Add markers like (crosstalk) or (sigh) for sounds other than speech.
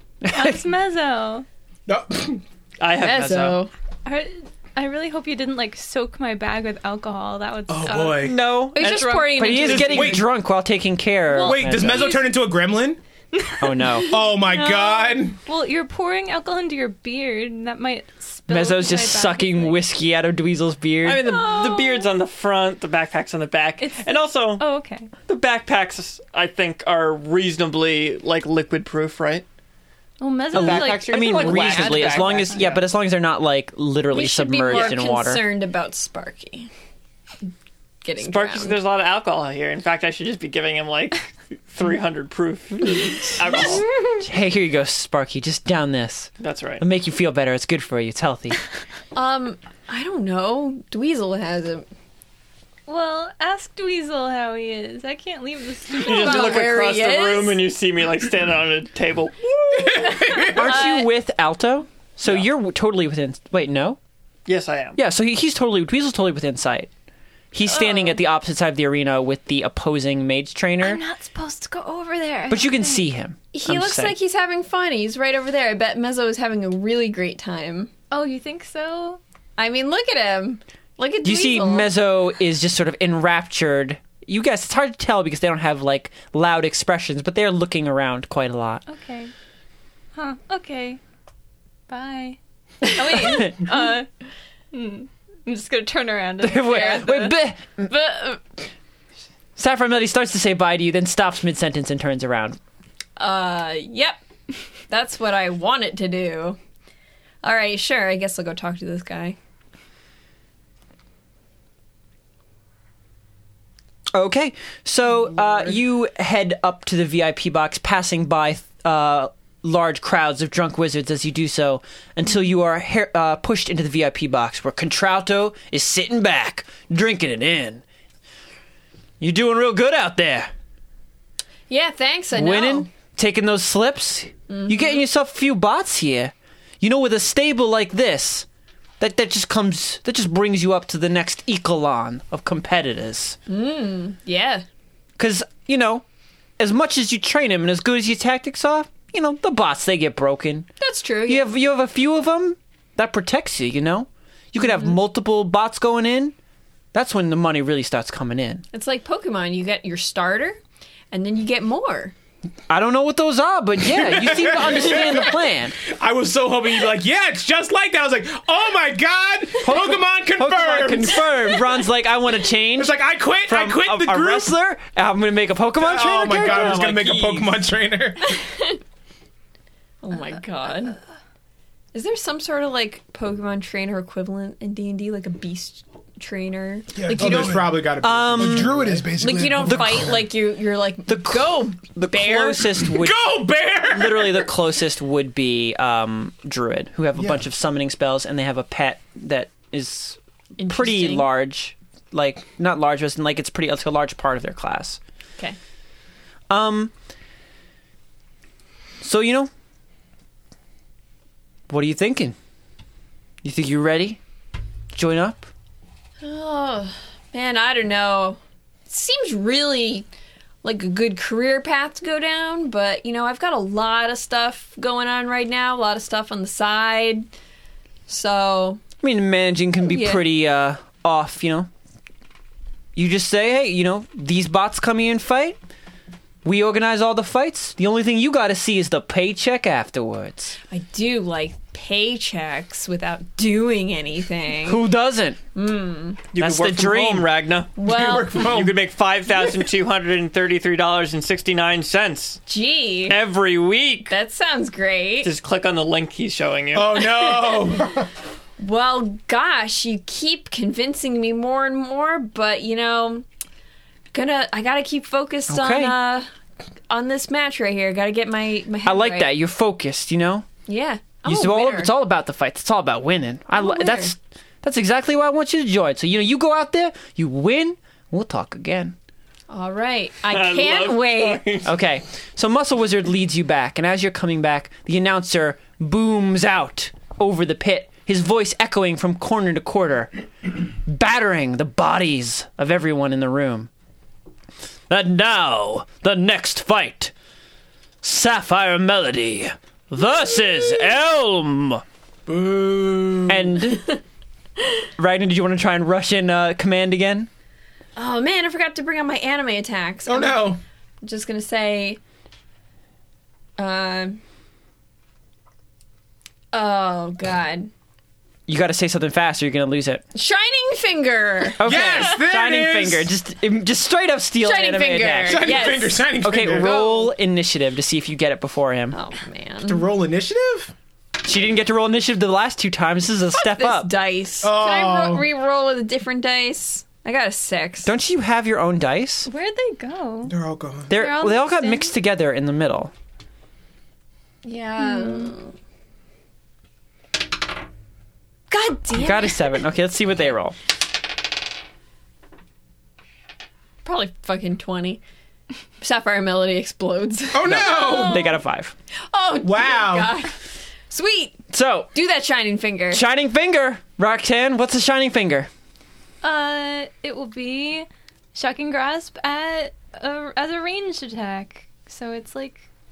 That's Mezzo. No. I have Mezzo. Mezzo. I, I really hope you didn't like soak my bag with alcohol. That would. (laughs) Oh suck. boy. Uh, No. He's And- just pouring it But he into is the getting Wait. drunk while taking care. Well- Wait, does Mezzo turn into a gremlin? Oh no. Oh my god. Well, you're pouring alcohol into your beard, and that might spill. Mezzo's to my just back. sucking Like- whiskey out of Dweezil's beard. I mean, the, the Oh. beard's on the front, the backpack's on the back, It's- and also Oh, okay. the backpacks I think are reasonably like liquid proof, right? Well, Mezzo backpacks like (laughs) I mean, like, wet reasonably, as long as backpack. yeah, but as long as they're not like literally we should be more submerged in water. concerned about Sparky getting Sparky's, drowned. there's a lot of alcohol here. In fact, I should just be giving him (laughs) like 300 (laughs) proof alcohol. Hey, here you go, Sparky. Just down this. That's right. It'll make you feel better. It's good for you. It's healthy. Um, I don't know. Dweezil has him. well, ask Dweezil how he is. I can't leave the You studio. just About look where across he the is? room and you see me like standing on a table. Aren't you with Alto? So you're w- totally within. Wait, no. (laughs) Yes, I am. Yeah, so he, he's totally Dweezil's totally within sight. He's Oh. standing at the opposite side of the arena with the opposing mage trainer, I'm not supposed to go over there. but you can see him. He I'm just looks saying. like he's having fun. He's right over there. I bet Mezzo is having a really great time. Oh, you think so? I mean, look at him. Look at You see, Dweezil. Mezzo is just sort of enraptured. You guys, it's hard to tell because they don't have like loud expressions, but they're looking around quite a lot. Okay. Huh. Okay. Bye. Oh (laughs) wait. uh, hmm. I'm just gonna turn around (laughs) and stare (laughs) wait, at wait, the- bleh. uh, but, Saffron Melody starts to say bye to you, then stops mid sentence and turns around. Uh, yep. (laughs) That's what I want it to do. All right, sure. I guess I'll go talk to this guy. Okay, so uh, you head up to the VIP box, passing by uh, large crowds of drunk wizards as you do so, until you are hair uh, pushed into the VIP box where Contralto is sitting back, drinking it in. You're doing real good out there. Yeah, thanks. I know. Mm-hmm. winning, taking those slips. You're getting yourself a few bots here. You know, with a stable like this, that that just comes, that just brings you up to the next echelon of competitors. Yeah. Because you know, as much as you train them and as good as your tactics are, you know the bots they get broken. That's true. You have you have a few of them that protects you. You know, you could have multiple bots going in. That's when the money really starts coming in. It's like Pokemon. You get your starter, and then you get more. I don't know what those are, but yeah, you seem to understand the plan. I was so hoping you'd be like, yeah, it's just like that. I was like, oh my god, Pokemon (laughs) confirmed. Pokemon confirmed. Ron's like, I want to change. It's like I quit. I from quit a, the a group. wrestler. I'm gonna make a Pokemon trainer. oh my god, I was gonna Like, make a geez. Pokemon (laughs) trainer. Oh my Uh, god. Is there some sort of like Pokemon trainer equivalent in D and D, like a beast trainer? Yeah, like oh, you There's don't, probably got to be. Um, A druid is basically like you don't the, fight. Like you, you're like the go the bear. closest would Go bear. (laughs) literally the closest would be um, druid, who have a Yeah. bunch of summoning spells, and they have a pet that is pretty Interesting. large. Like not large, but like it's pretty. It's a large part of their class. Okay. Um. So you know, what are you thinking? You think you're ready? Join up. Oh man, I don't know. Seems really like a good career path to go down, but you know I've got a lot of stuff going on right now. A lot of stuff on the side. So I mean, managing can be Yeah. pretty uh, off, you know. You just say, hey, you know, these bots come here and fight. We organize all the fights. The only thing you got to see is the paycheck afterwards. I do like paychecks without doing anything. Who doesn't? You That's could work the from dream. home, Ragna. Well, You could make five thousand two hundred and thirty-three dollars and sixty-nine cents gee, every week. that sounds great. Just click on the link he's showing you. Oh no. Well, gosh, you keep convincing me more and more, but you know, gonna I gotta keep focused Okay. on uh on this match right here. Gotta get my my. Head I like right. that. You're focused, you know? Yeah, Oh, I'm You- Oh, a it's, all, winner. it's all about the fights. It's all about winning. I li- winner. that's that's exactly why I want you to join. So, you know, you go out there, you win, we'll talk again. all right. I I can't love wait. Okay, so Muscle Wizard leads you back, and as you're coming back, the announcer booms out over the pit, his voice echoing from corner to corner, battering the bodies of everyone in the room. And now, the next fight Sapphire Melody versus Elm. Boom. And. Ragnar, did you want to try and rush in uh, command again? Oh, Oh man, I forgot to bring out my anime attacks. Oh no. I'm just gonna say, Um. oh God, You got to say something fast, or you're gonna lose it. Shining (laughs) Finger. Okay. Yes, there it shining is! finger. Just, just straight up steal Shining anime Finger. attack. Shining Yes. finger, shining Okay, finger. roll initiative to see if you get it before him. Oh man, Roll initiative? She didn't get to roll initiative the last two times. This is a step this up. dice. Oh. Can I ro- re-roll with a different dice? I got a 6 Don't you have your own dice? Where'd they go? They're all gone. They're, They're all they all got mixed in. mixed together in the middle. yeah. God damn. Got a it. seven. Okay, let's see what they roll. Probably fucking twenty. Sapphire Melody explodes. Oh no! They got a five. (laughs) Oh Wow. dear God. Sweet. So, Do that shining finger. shining finger, Roxanne. What's a shining finger? Uh, it will be shocking grasp at a, as a ranged attack. So it's like